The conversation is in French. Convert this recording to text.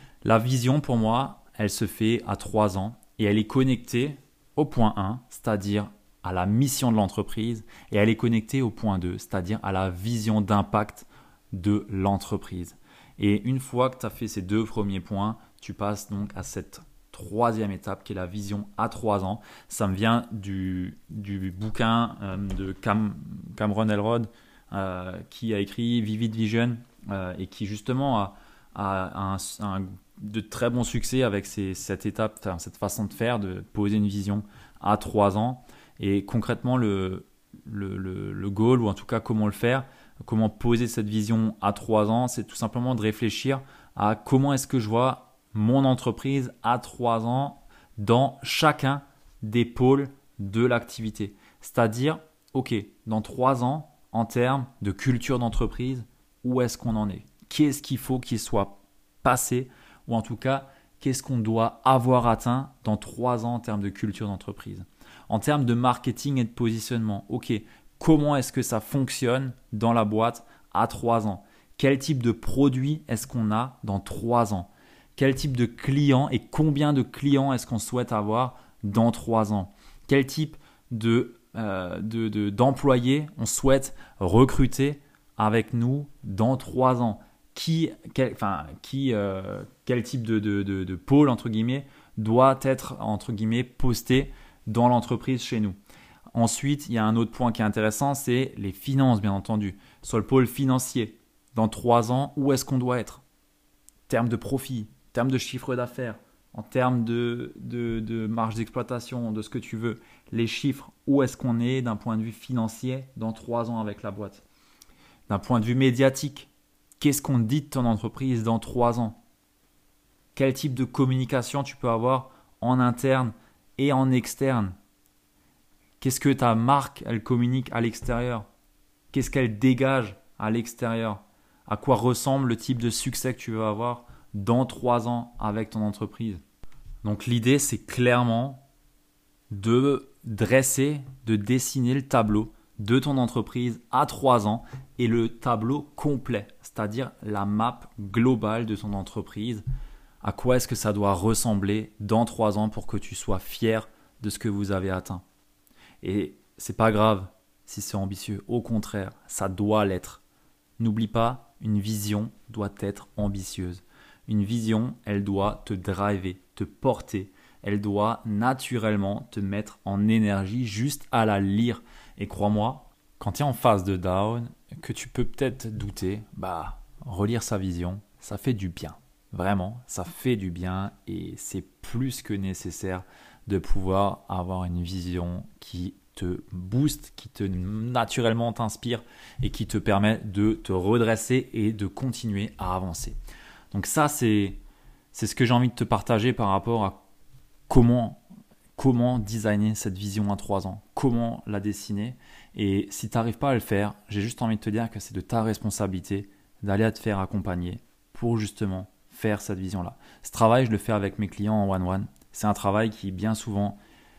la vision pour moi, elle se fait à 3 ans et elle est connectée au point 1, c'est-à-dire à la mission de l'entreprise, et elle est connectée au point 2, c'est-à-dire à la vision d'impact de l'entreprise. Et une fois que tu as fait ces deux premiers points, tu passes donc à cette troisième étape qui est la vision à trois ans. Ça me vient du, du bouquin euh, de Cameron Elrod euh, qui a écrit Vivid Vision euh, et qui justement a un, de très bons succès avec cette étape, cette façon de faire, de poser une vision à trois ans. Et concrètement, le, le, le, le goal, ou en tout cas comment le faire, comment poser cette vision à trois ans, c'est tout simplement de réfléchir à comment est-ce que je vois mon entreprise à trois ans dans chacun des pôles de l'activité. C'est-à-dire, OK, dans trois ans, en termes de culture d'entreprise, où est-ce qu'on en est? Qu'est-ce qu'il faut qu'il soit passé Ou en tout cas, qu'est-ce qu'on doit avoir atteint dans trois ans en termes de culture d'entreprise? En termes de marketing et de positionnement, OK, comment est-ce que ça fonctionne dans la boîte à trois ans? Quel type de produit est-ce qu'on a dans trois ans? Quel type de client et combien de clients est-ce qu'on souhaite avoir dans trois ans? Quel type de, euh, d'employés on souhaite recruter avec nous dans trois ans? Qui, quel, euh, type de, de, pôle, entre guillemets, doit être, entre guillemets, posté dans l'entreprise chez nous. Ensuite, il y a un autre point qui est intéressant, c'est les finances, bien entendu. Sur le pôle financier, dans trois ans, où est-ce qu'on doit être? Termes de profit, en termes de chiffre d'affaires, en termes de, de, marge d'exploitation, de ce que tu veux, les chiffres, où est-ce qu'on est d'un point de vue financier dans trois ans avec la boîte? D'un point de vue médiatique, qu'est-ce qu'on dit de ton entreprise dans trois ans? Quel type de communication tu peux avoir en interne et en externe? Qu'est-ce que ta marque, elle communique à l'extérieur? Qu'est-ce qu'elle dégage à l'extérieur? À quoi ressemble le type de succès que tu veux avoir dans trois ans avec ton entreprise? Donc l'idée, c'est clairement de dresser, de dessiner le tableau de ton entreprise à trois ans et le tableau complet, c'est-à-dire la map globale de ton entreprise. À quoi est-ce que ça doit ressembler dans trois ans pour que tu sois fier de ce que vous avez atteint? Et c'est pas grave si c'est ambitieux, au contraire, ça doit l'être. N'oublie pas, une vision doit être ambitieuse. Une vision, elle doit te driver, te porter. Elle doit naturellement te mettre en énergie juste à la lire. Et crois-moi, quand tu es en phase de down, que tu peux peut-être douter, bah, relire sa vision, ça fait du bien. Vraiment, ça fait du bien et c'est plus que nécessaire de pouvoir avoir une vision qui te booste, qui te naturellement t'inspire et qui te permet de te redresser et de continuer à avancer. Donc ça, c'est ce que j'ai envie de te partager par rapport à comment, comment designer cette vision à trois ans, comment la dessiner. Et si tu n'arrives pas à le faire, j'ai juste envie de te dire que c'est de ta responsabilité d'aller te faire accompagner pour justement faire cette vision-là. Ce travail, je le fais avec mes clients en one-one. C'est un travail qui bien souvent